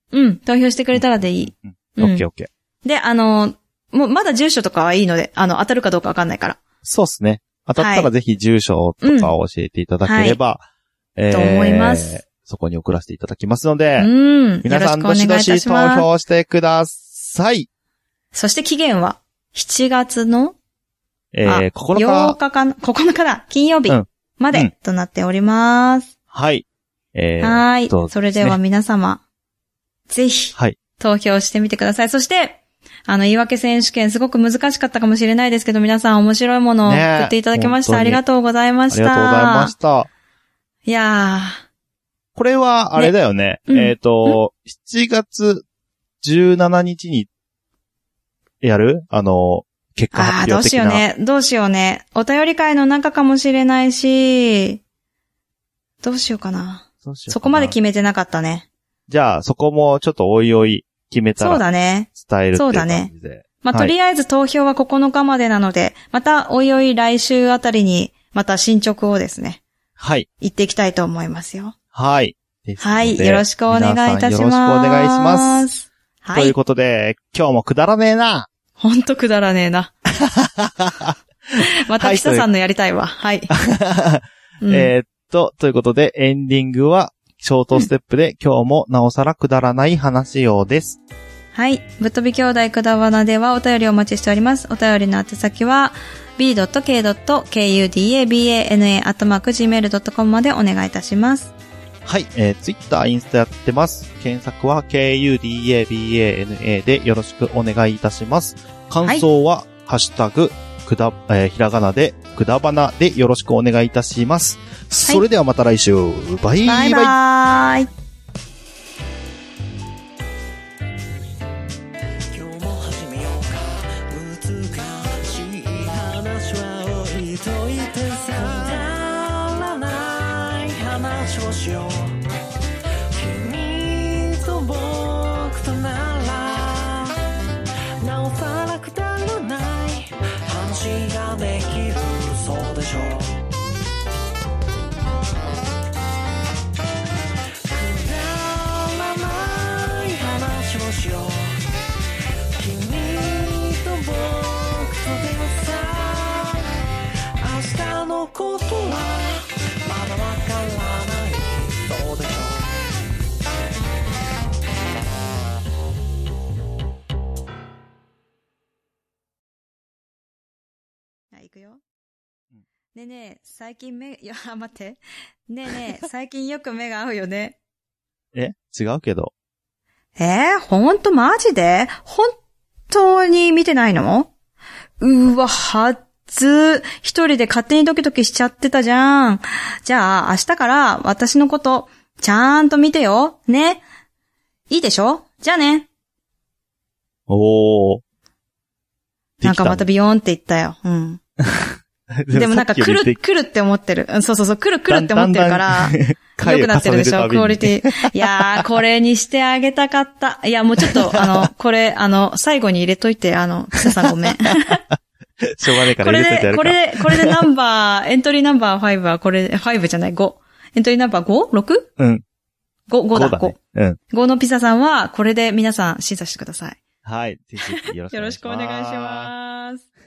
うん。投票してくれたらでいい。うん。うんオッケーオッケー。で、あの、もうまだ住所とかはいいので、あの、当たるかどうかわかんないから。そうっすね。当たったはらいぜひ住所とかを教えていただければ、えーと思います。そこに送らせていただきますので、うん。皆さんよろどししくお願どいいたしし投ます。票してください。そして期限は、7月の、えー、9日、8日かな、9日だ、金曜日うんまうでんとなっております。はい。えー、はーい、そうすねそれでは皆様、ぜひ、はい。投票してみてください。そして、あの、言い訳選手権すごく難しかったかもしれないですけど、皆さん面白いものを送ねえっていただきまし本た。当にありがとうございまあしりた。がとうございました。いやこれは、あれだよね。ねうんえっ、と、7月17日に、やるあの、結ー、果ああ発ー、どう表し的ような。ね。どうしようね。お便り会の中かもしれないし、どうしようかな。どうしようかなそこまで決めてなかったね。じゃあ、そこもちょっとおいおい決めたそうらだね。伝えるっていそううだ感ねじで。まあ、はといりあえず投票は9日までなので、またおいおい来週あたりに、また進捗をですね、はい。言っていきたいと思いますよ。はい。はい。よろしくお願いい皆さんよたします。ろしくお願いします。す。とはいうい。ことで、今日もくだらねえな。ほんとくだらねえな。また、ピサさんのやりたいわ。はい。う んえーっと、ということで、エンディングは、ショートステップで、今日もなおさらくだらない話ようです。はい。ぶっ飛び兄弟くだばなではお便りをお待ちしております。お便りの宛先は、b.k.kudabana.gmail.com までお願いいたします。はい、えー、Twitter、インスタやってます。検索は KUDABANA でよろしくお願いいたします。感想は、ハッシュタグ、くだ、えーひらがなで、くだばなでよろしくお願いいたします。それではまた来週。バイババイイバーイ。今日も始めようか難しい話は置いといてさくだらない話をしよう君と僕とならなおさらくだらない話ができるそうでしょうくだらない話をしよう「君と僕とでもさ」「明日のことはまだわからないそうでしょ」はい、いくよ。ねえねえ、最近目、いや、待って。ねえねえ、最近よく目が合うよね。え違うけど。えー、ほんとマジで本当に見てないのうーわ、はず。一人で勝手にドキドキしちゃってたじゃん。じゃあ、明日から私のこと、ちゃんと見てよ。ね。いいでしょじゃあね。おー。なんかまたで ビヨーンって言ったよ。うん。きたねでもなんか来る、来るって思ってる。うん、そうそうそう、来る来るって思ってるから。 良くなってる でしょ、クオリィ。ティ。いやー、これにしてあげたかった。いや、もうちょっと、あの、これ、あの、最後に入れといて、あの、草さんごめん。しょうがねえかこら入れといれてやで、るか。これで、これでナンバ ー、エントリーナンバー5はこれ、5じゃない、5。エントリーナンバー 5?6?5、うん。 5だ、ね5。。うん。 5のピザさんは、これで皆さん審査してください。はい。ぜひぜひよろしくおよ願ろいししくお願いしまます。